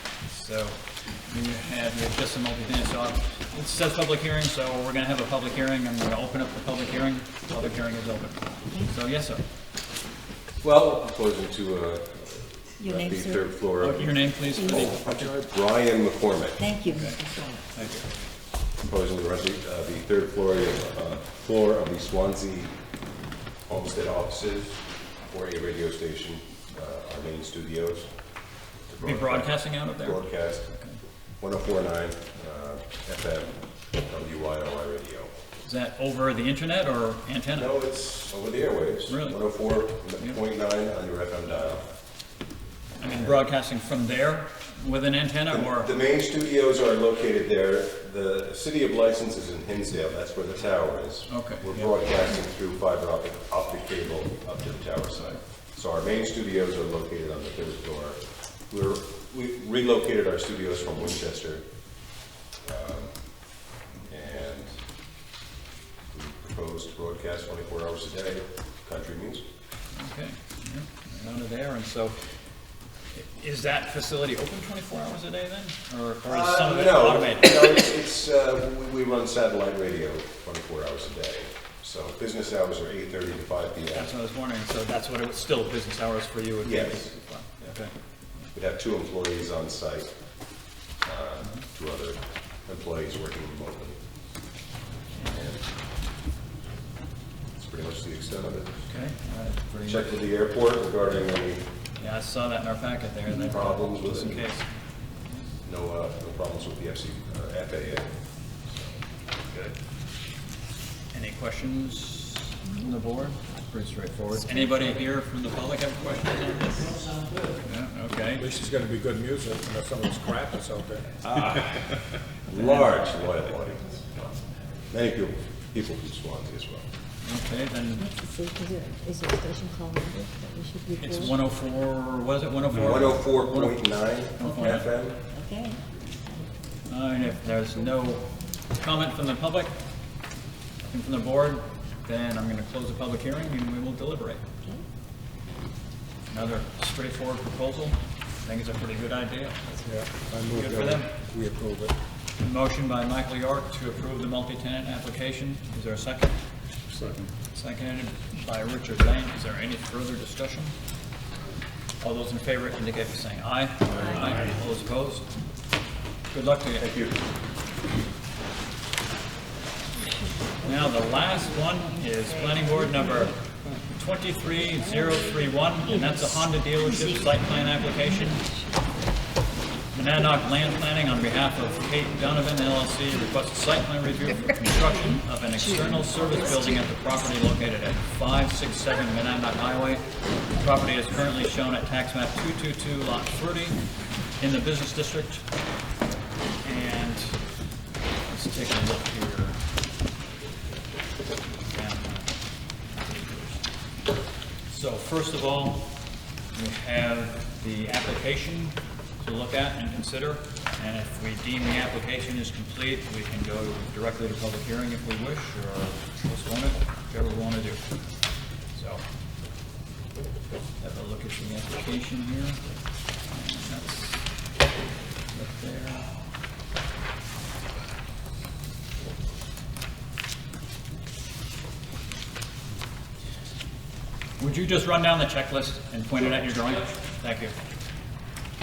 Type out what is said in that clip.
so you have your decimal multi so it says public hearing, so we're gonna have a public hearing, I'm gonna open up the public hearing, public hearing is open. So, yes, sir. Well, we're proposing to, uh, Your at name, the sir? third floor of Your name, please, for the, Brian McCormick, Thank you, Mr. Fuller. thank you. proposing the resi, uh, the third floor of, uh, floor of the Swansea Homestead offices for a radio station, uh, our main studios. to Be broadcast- broadcasting out of there? Broadcast, 1049 uh, FM, WYOI radio. Is that over the internet or antenna? No, it's over the airwaves. Really? 104.9 on your FM dial. I mean, broadcasting from there with an antenna or, The main studios are located there. The city of license is in Hinsdale, that's where the tower is. Okay, We're yeah. broadcasting through fiber optic, optic cable up to the tower site. So our main studios are located on the third floor. We're, we relocated our studios from Winchester. um, And we propose to broadcast twenty-four hours a day, country music. okay, yeah, out of there, and so, is that facility open twenty-four hours a day then? Or or is some of it Uh, no, automated? No, it's, it's, uh, we, we run satellite radio twenty-four hours a day, so business hours are eight-thirty to five P M. That's what I was wondering, so that's what it was, still business hours for you? would be? Yes. Okay. We'd have two employees on site, uh, two other employees working remotely. And That's pretty much the extent of it. Okay, all right, pretty Check with the airport regarding any, Yeah, I saw that in our packet there, that. Problems with Just in it. case. no, uh, no problems with the FC, uh, FAA. Good. Any questions from the board? Pretty straightforward. Anybody here from the public have questions on this? Yeah, At okay. least it's gonna be good music, and if some of this crap is out there. Large loyal audience. Many people, people from Swansea as well. Okay, then Let's see, is there, is there a station called number that we should report? it's one oh four, what is it, one oh four? 104.9 FM. Okay. All right, if there's no comment from the public, nothing from the board, then I'm gonna close the public hearing and we will deliberate. Another straightforward proposal. I think it's a pretty good idea. Yeah, I move Good for that them. we approve it. Motion by Michael York to approve the multi-tenant application. Is there a second? Second. Seconded by Richard Lane. Is there any further discussion? All those in favor indicate by saying aye. Aye. All those opposed? Good luck to you. Thank you. Now, the last one is planning board number 23031, and that's a Honda dealership site plan application. Monadnock Land Planning on behalf of Kate Donovan LLC requests a site plan review for construction of an external service building at the property located at 567 Monadnock Highway. The Property is currently shown at tax map 222 lot 30 in the business district. And let's take a look here. So first of all, we have the application to look at and consider, and if we deem the application is complete, we can go directly to public hearing if we wish, or postpone it, whichever we want to do. So, have a look at the application here. And That's up there. Would you just run down the checklist and point it at your drawing? Thank you.